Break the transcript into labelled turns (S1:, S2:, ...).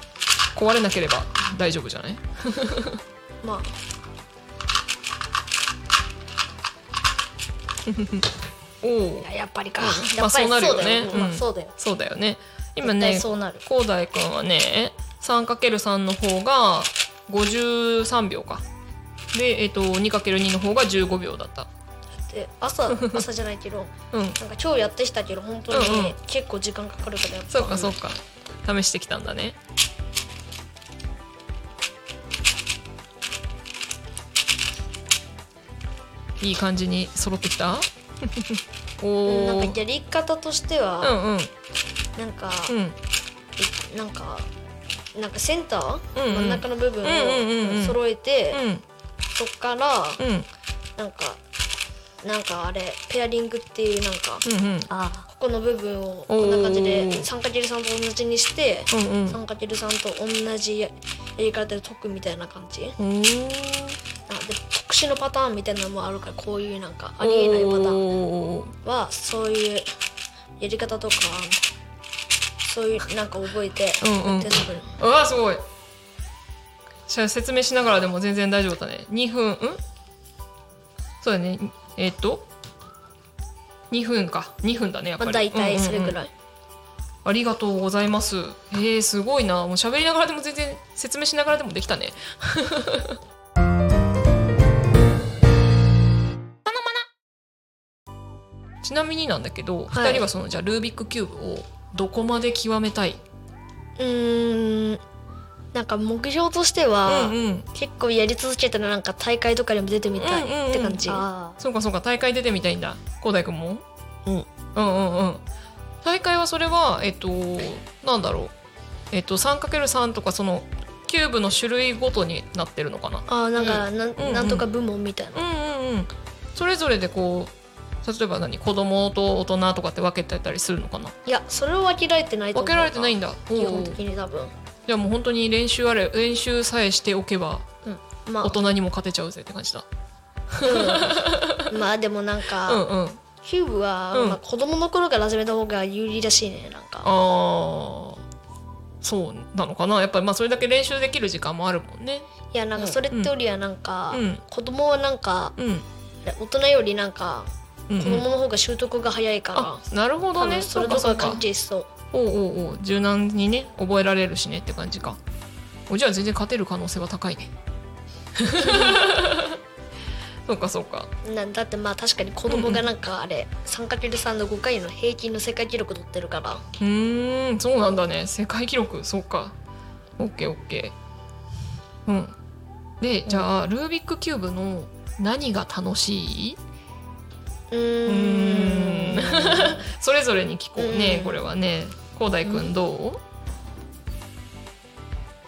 S1: 壊れなければ大丈夫じゃない
S2: ま
S1: おお
S2: あやっぱりか、
S1: ん
S2: やっぱり
S1: まあそうなるよね
S2: そうだよ、まあ
S1: うん
S2: そうだよ
S1: そうだよね今
S2: 絶対
S1: ね
S2: そうなる
S1: 広大くんはね 3×3 の方が53秒かで、えっと 2×2 の方が15秒だった
S2: で 朝朝じゃないけど
S1: うん
S2: なんか今日やってきたけど本当に、
S1: うんうん
S2: 結構時間かかるからやっぱ
S1: そうかそうか試してきたんだねいい感じに揃ってき たお
S2: うんなん
S1: お
S2: かやり方として
S1: う
S2: は、
S1: んうん
S2: なんか、
S1: うん
S2: なんかなんかセンター、
S1: うんうん
S2: 真ん中の部分
S1: うんうんうんうん
S2: を揃えて、
S1: うん
S2: そっから
S1: うん
S2: なんかなんかあれペアリングっていうなんか、
S1: うんうん
S3: あ
S2: ここの部分をこんな感じ
S1: お
S2: で
S1: ー
S2: 3×3 と同じにして、
S1: うんうん
S2: 3×3 と同じやり方で解くみたいな感じ
S1: おー
S2: あで特殊のパターンみたいなのもあるからこういうなんかありえないパターン
S1: おー
S2: はそういうやり方とかそういうなんか覚えて
S1: うんうん
S2: やってすぐに
S1: うわすごいじゃあ説明しながらでも全然大丈夫だね2分んそうだねえっと2分か2分だねやっぱ
S2: まあ
S1: り
S2: 大体それぐ
S1: い
S2: らい。
S1: ありがとうございます。えー、すごいな。もう喋りながらでも全然説明しながらでもできたね。 ちなみになんだけど、二
S2: はい
S1: 人はそのじゃあルービックキューブをどこまで極めたいう
S2: ーんなんか目標として
S1: うん
S2: は、
S1: うん。
S2: 結構やり続けたらなんか大会とかにも出てみた
S1: うんうんうん
S2: いって感じ、
S3: ああ
S1: そうかそうか大会出てみたいんだ。高大君も？
S3: うん
S1: うんうんうん。大会はそれはえっとなんだろう。えっと三かける三とかそのキューブの種類ごとになってるのかな。
S2: あーなんかなん,、
S1: うんうん
S2: なんとか部門みたいな、
S1: うんうんうんそれぞれでこう例えば何子供と大人とかって分けてたりするのかない
S2: やそれは分けられてない
S1: 分
S2: と思う
S1: けられてないん
S2: だ
S1: だお
S2: 基
S1: うお
S2: 本
S1: う
S2: 的に多分
S1: じゃあもう本当に練習あれ練習さえしておけば
S2: まあ、
S1: 大人にも勝てちゃうぜって感じだ
S2: うんまあでもなんか、
S1: うんうん
S2: キューブは、
S1: うん
S2: まあ、子供の頃から始めた方が有利らしいねなんか
S1: あーそうなのかなやっぱりまあそれだけ練習できる時間もあるもんね
S2: いやなんかそれってよりはなんか、
S1: うん
S2: 子供はなんか
S1: うん
S2: 大人よりなんか
S1: うんう
S2: 子供
S1: ん
S2: の方が習得が早いから、
S1: あなるほど
S2: 多
S1: ね
S2: 分そ
S1: そう
S2: れ
S1: か
S2: と
S1: そ
S2: か
S1: うか
S2: 関係しそう
S1: おうおうおう柔軟にね覚えられるしねって感じかおじゃあ全然勝てる可能性は高い ねそうかそうか
S2: なだってまあ確かに子供がなんかあれ 3×3 の5回の平均の世界記録取ってるから
S1: うーんそうなんだね世界記録そうか OKOK うんでじゃあルービックキューブの何が楽しいうう
S2: ー
S1: ー
S2: ん
S1: ん それぞれに聞こうね
S2: うん
S1: これはね広大くんど